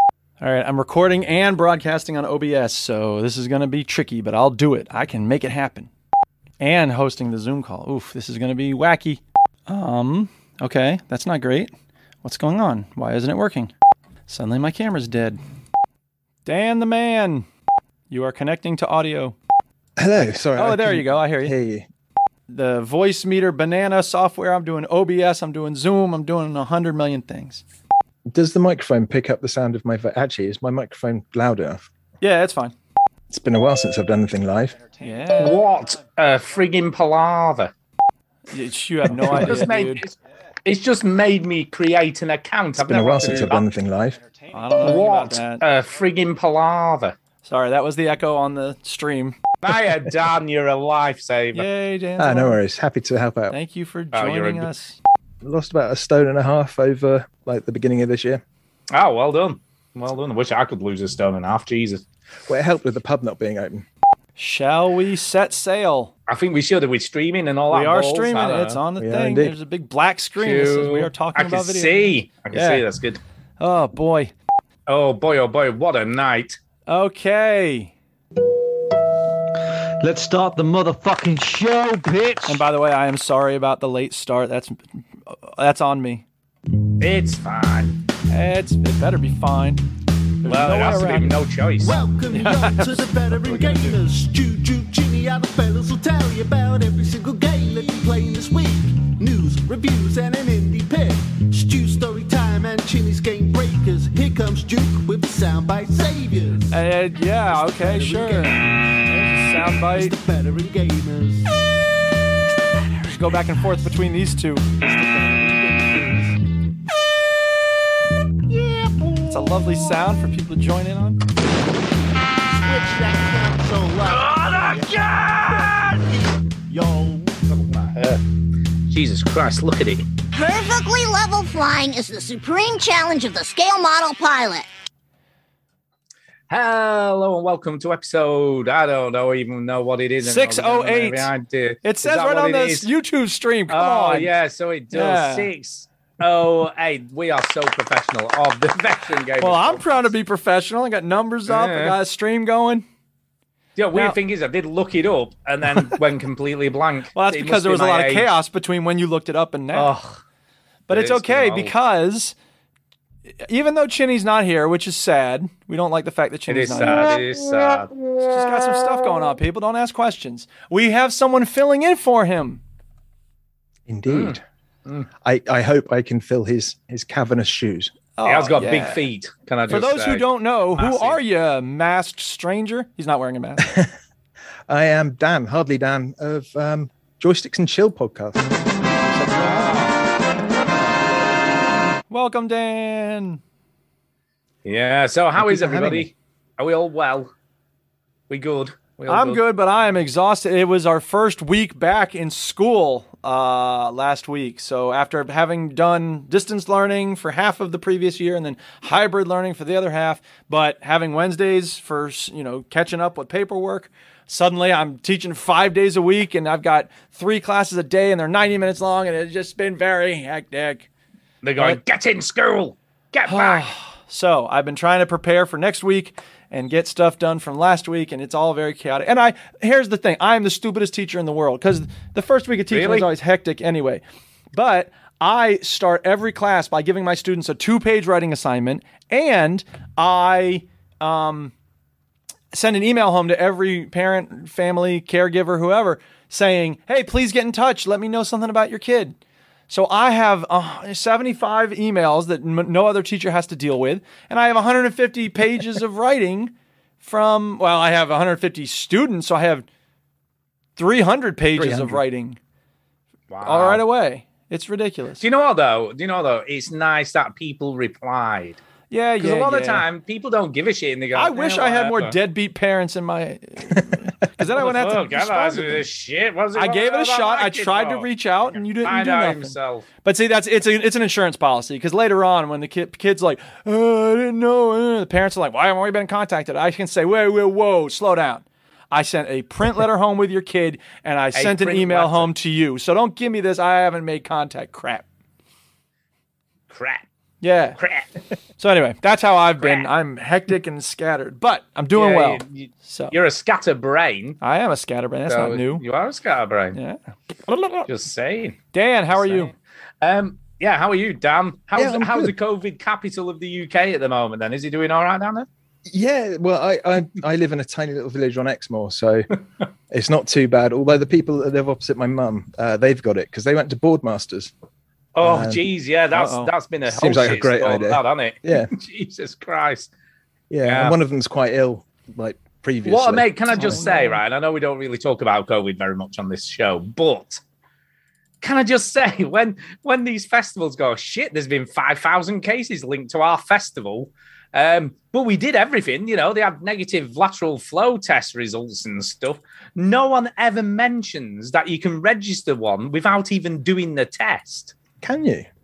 All right. I'm recording and broadcasting on OBS. So this is going to be tricky, but I'll do it. I can make it happen. And hosting the Zoom call. Oof. This is going to be wacky. Um, okay. That's not great. What's going on? Why isn't it working? Suddenly my camera's dead. Dan the man. You are connecting to audio. Hello. Sorry. Oh, there you go. I hear you. Hear you. The voice meter, banana software. I'm doing OBS. I'm doing Zoom. I'm doing a hundred million things. Does the microphone pick up the sound of my voice? Actually, is my microphone loud enough? Yeah, it's fine. It's been a while since I've done anything live. Yeah, What a frigging palaver. you you have no idea, Just made, dude. it's, it's just made me create an account. I've It's been a never while had to since do I've done that. anything live. I don't know about What that. a frigging palaver. Sorry, that was the echo on the stream. Hiya, Dan, you're a lifesaver. Yay, Dan. Ah, no worries. Happy to help out. Thank you for Oh, you're joining a good- us. Lost about a stone and a half over like the beginning of this year. Oh, well done. Well done. I wish I could lose a stone and a half. Jesus. Well, it helped with the pub not being open. Shall we set sail? I think we should. Are we streaming and all that? We are balls? I streaming. don't It's know. on the We are thing. indeed. There's a big black screen. This is, we are talking I can about video. see. I can Yeah. see. That's good. Oh boy. Oh, boy, oh, boy. What a night. Okay. Let's start the motherfucking show, bitch. And by the way, I am sorry about the late start. That's that's on me. It's fine. It's, it better be fine. Well, there has to be no choice. Welcome y'all to the veteran gamers. Juju, Jimmy, other fellas will tell you about every single game that we play this week. News, reviews, and an indie pick. Stu story time and Chinny's game breakers. Here comes Duke with the soundbite saviors. Uh, yeah, okay, sure. There's a It's the soundbite. veteran gamers. Just go back and forth between these two. It's a lovely sound for people to join in on. Switch that console up. Yo. Uh, Jesus Christ, look at it. Perfectly level flying is the supreme challenge of the scale model pilot. Hello and welcome to episode. I don't know even know what it is. 608. It says right on this this. YouTube stream. Come Oh on. yeah, so it does. Yeah. Six oh eight. We are so professional of the veteran game. Well, I'm proud to be professional. I got numbers up. I Yeah. got a stream going. Yeah, weird now- thing is, I did look it up and then went completely blank. Well, that's It because must there be was a my lot of age. chaos between when you looked it up and now. Oh, But it's It's okay wild. because even though Chinny's not here, which is sad, we don't like the fact that it Chinny's not is sad. It is sad. here. She's got some stuff going on, people. Don't ask questions. We have someone filling in for him. Indeed. I, I hope I can fill his his cavernous shoes. Oh, He has got big yeah. feet. Can I just For those who say. don't know, who Massive. are you, masked stranger? He's not wearing a mask. I am Dan, hardly Dan of um, Joysticks and Chill podcast. Welcome, Dan. Yeah. So, how Thank you is for having everybody? me. Are we all well? We good? We all I'm good, but I am exhausted. It was our first week back in school uh, last week. So after having done distance learning for half of the previous year and then hybrid learning for the other half, but having Wednesdays for you know catching up with paperwork, suddenly I'm teaching five days a week and I've got three classes a day and they're 90 minutes long and it's just been very hectic. They're going, get in school, get back. So I've been trying to prepare for next week and get stuff done from last week, and it's all very chaotic. And I here's the thing: I am the stupidest teacher in the world because the first week of teaching Really? is always hectic anyway. But I start every class by giving my students a two-page writing assignment, and I um, send an email home to every parent, family, caregiver, whoever, saying, "Hey, please get in touch. Let me know something about your kid." So I have uh, 75 emails that m- no other teacher has to deal with, and I have 150 pages of writing from. Well, I have 150 students, so I have 300 pages of 300. writing wow. all right away. It's ridiculous. Do you know what though? Do you know though? It's nice that people replied. Yeah, yeah. Because a lot of yeah. the time, people don't give a shit and they go, I "Eh, wish I had more whatever." deadbeat parents in my. Because then I wouldn't have to. Look, Oh, I respond lost to them. this shit. What was I gave it a what shot. I liked it tried to for? reach out, and you didn't you Find do out nothing. himself. But see, that's it's a, it's an insurance policy because later on, when the kid, kid's like, "Uh, I didn't know, uh," the parents are like, why haven't we been contacted? I can say, whoa, whoa, whoa, slow down. I sent a print letter home with your kid, and I sent an print email letter. home to you. So don't give me this. I haven't made contact. Crap. Crap. Yeah. Crap. So anyway, that's how I've been. Crap. I'm hectic and scattered, but I'm doing Yeah, well. You, so are a scatterbrain. I am a scatterbrain. That's so not new. You are a scatterbrain. Yeah. Just saying. Dan, how are you? Um, yeah, how are you, Dan? How's, Yeah, I'm how's the good. COVID capital of the UK at the moment then? Is he doing all right down there? Yeah, well, I, I I live in a tiny little village on Exmoor, so it's not too bad. Although the people that live opposite my mum, uh, they've got it because they went to Boardmasters. Oh, Um, geez, yeah, that's uh-oh. that's been a whole Seems like a great shitstorm, idea. that, hasn't it? Yeah. Jesus Christ. Yeah, Yeah. and one of them's quite ill, like previously. What a mate, can I just Oh, say, no. right? I know we don't really talk about COVID very much on this show, but can I just say when when these festivals go, shit, there's been five thousand cases linked to our festival. Um, but we did everything, you know, they had negative lateral flow test results and stuff. No one ever mentions that you can register one without even doing the test. Can you?